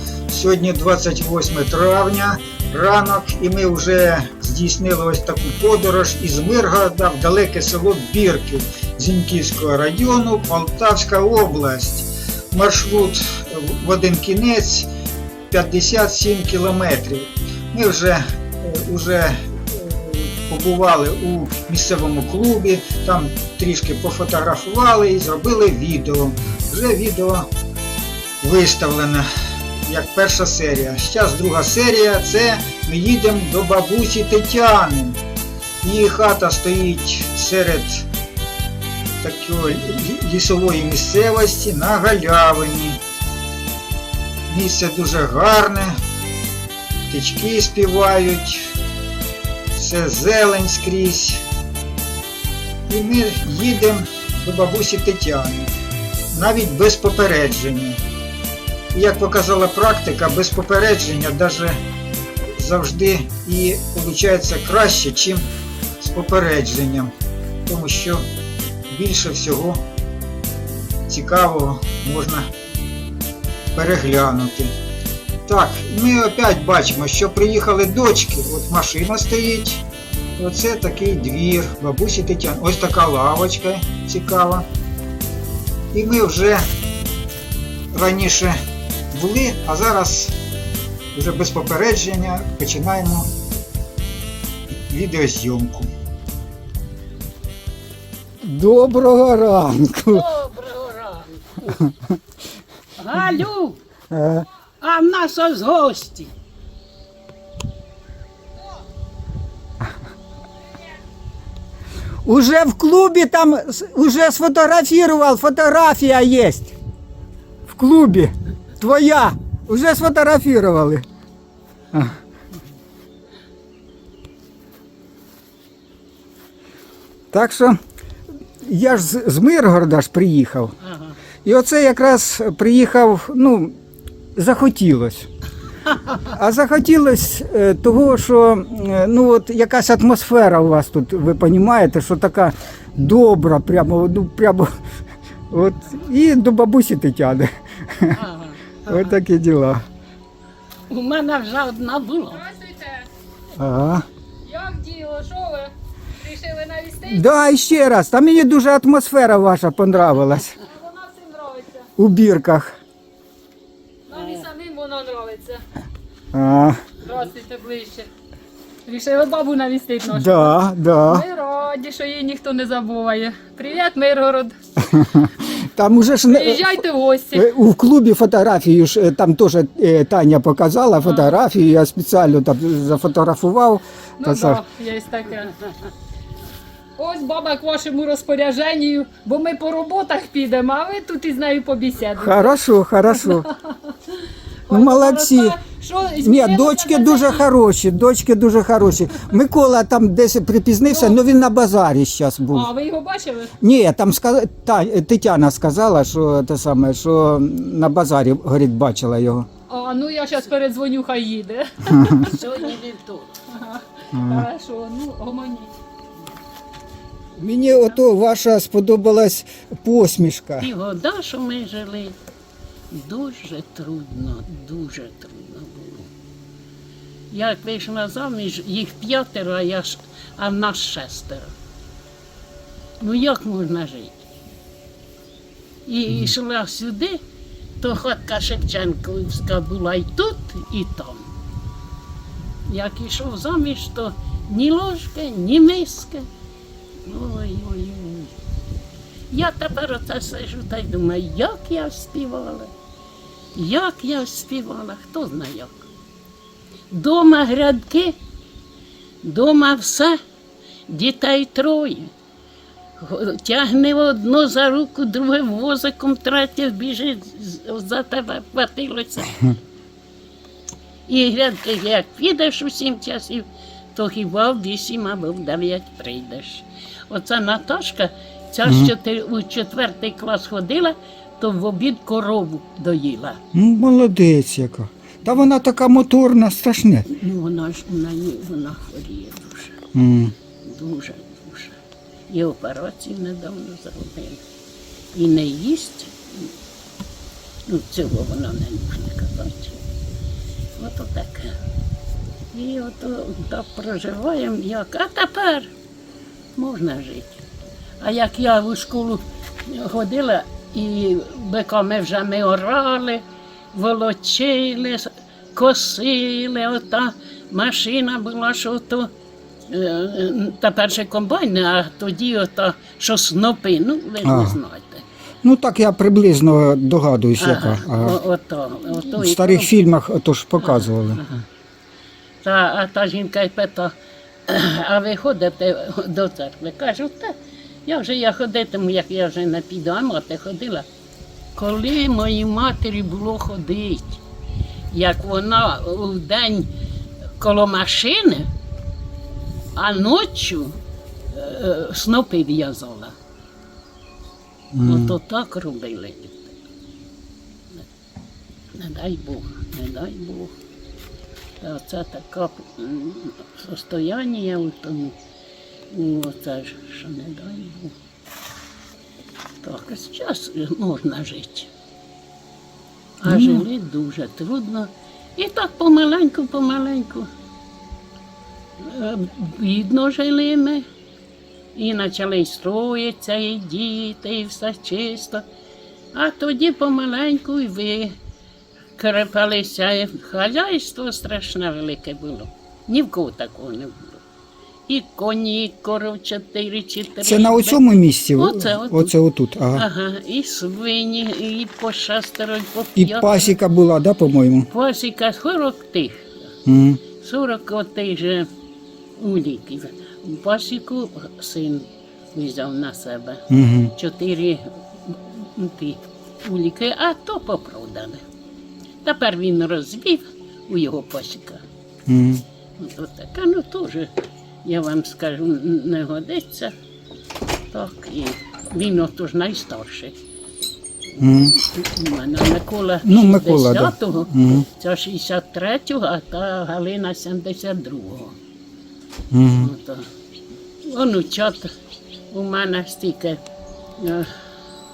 Сьогодні 28 травня, ранок, і ми вже здійснили ось таку подорож із Миргорода в далеке село Бірків Зіньківського району, Полтавська область. Маршрут в один кінець 57 кілометрів. Ми вже, е, вже е, побували у місцевому клубі, там трішки пофотографували і зробили відео. Вже відео виставлено як перша серія. Зараз друга серія це ми їдемо до бабусі Тетяни. Її хата стоїть серед такої лісової місцевості на галявині. Місце дуже гарне, птички співають, все зелень скрізь. І ми їдемо до бабусі Тетяни, навіть без попередження. Як показала практика, без попередження навіть завжди і виходить краще, ніж з попередженням, тому що більше всього цікавого можна переглянути. Так, ми опять бачимо, що приїхали дочки. От машина стоїть. Оце такий двір, бабусі Тетяни. Ось така лавочка цікава. І ми вже раніше були, а зараз вже без попередження починаємо відеозйомку. Доброго ранку. Доброго ранку. Галю, Е, а в нас ось гості. Уже в клубе там уже сфотографировал, фотография есть. В клубе. Твоя. Уже сфотографировали. Так що я ж з Миргорода ж приїхав. Ага. І оце якраз приїхав, ну, захотілось. А захотілось е, того, що е, ну, от якась атмосфера у вас тут, ви розумієте, що така добра, прямо, ну, прямо от, і до бабусі Тетяни. Ага. Ось такі діла. У мене вже одна була. Здравствуйте. Ага. Як діло? Що ви? Рішили навістити? Да, і ще раз, там мені дуже атмосфера ваша понравилась Вона всім нравиться. у бірках. Нам і самим воно нравиться. А, Здравствуйте ближче. Рішили бабу навістити нашу. да, да. Ми раді, що її ніхто не забуває. Привіт, Миргород. Там уже ж не, Приїжджайте в гості. Е, У клубі фотографію ж е, там теж е, Таня показала фотографію, я спеціально там зафотографував. Ну так, да, є таке. Ось баба к вашому розпорядженню, бо ми по роботах підемо, а ви тут із нею побесідуєте. Хорошо, хорошо. Ну, молодці. Що, Ні, дочки дуже хороші, дочки дуже хороші. Микола там десь припізнився, але він на базарі зараз був. А, ви його бачили? Ні, там сказ... Та, Тетяна сказала, що те саме, що на базарі, говорить, бачила його. А, ну я зараз передзвоню, хай їде. Сьогодні він тут. Хорошо, ну гомоніть. Мені ото ваша сподобалась посмішка. Ті года, що ми жили, дуже трудно, дуже трудно було. Як вийшла заміж, їх п'ятеро, а, я а в нас шестеро. Ну як можна жити? І йшла сюди, то хатка Шевченківська була і тут, і там. Як йшов заміж, то ні ложки, ні миски. Ой-ой-ой. Я тепер оце сижу та й думаю, як я співала, як я співала, хто знає як. Дома грядки, дома все, дітей троє. Тягне одно за руку, друге возиком, третє біжить за тебе хватилося. І грядки, як підеш у сім часів, то хіба в вісім або в дев'ять прийдеш. Оця Наташка, ця з чотири, у четвертий клас ходила, то в обід корову доїла. Ну, молодець яка. Та вона така моторна, страшне. Ну вона ж на ній вона хворіє дуже, М. дуже, дуже. І операцію недавно зробили. І не їсть, Ну, цього вона не можна казати. Ото таке. І ото так проживаємо, як. А тепер можна жити. А як я в школу ходила, і биками вже ми орали, волочили, косили, ота машина була, що то. е, Тепер ще комбайни, а тоді ото, що снопи, ну ви ж не знаєте. Ну так я приблизно догадуюсь, яка. Ага. О- ото, ото В старих то. фільмах то ж показували. Та, а та жінка й пита, а ви ходите до церкви? Кажу, та я вже я ходитиму, як я вже не піду, а мати ходила. Коли моїй матері було ходити, як вона в день коло машини, а ночі е, снопи в'язала. Ото так робили. Не, не дай Бог, не дай Бог. Та Оце таке состояння у тому. Ну, Оце ж, що не дай Бог. Так, а зараз можна жити. А жили дуже трудно. І так помаленьку, помаленьку. Е, Бідно жили ми. І почали строїтися, і діти, і все чисто. А тоді помаленьку і ви крепалися. і Хазяйство страшне велике було. Ні в кого такого не було. І коні, і коров чотири чи три. Це на оцьому місці? Оце отут. Оце отут. Ага. Ага, і свині, і по шестеро, і по І пасіка була, да, по-моєму? Пасіка 40 тих. Мгм. 40 отих же уліків. Пасіку син взяв на себе. Мгм. Чотири м, ті уліки, а то попродали. Тепер він розвів у його пасіка. Мгм. От така, ну теж, я вам скажу, не годиться. Так, і він отож найстарший. Мгм. У мене Микола Ну, Микола, да. 60-го, Мгм. ця 63-го, а та Галина 72-го. Мгм. Ото. Онучат у мене стільки е,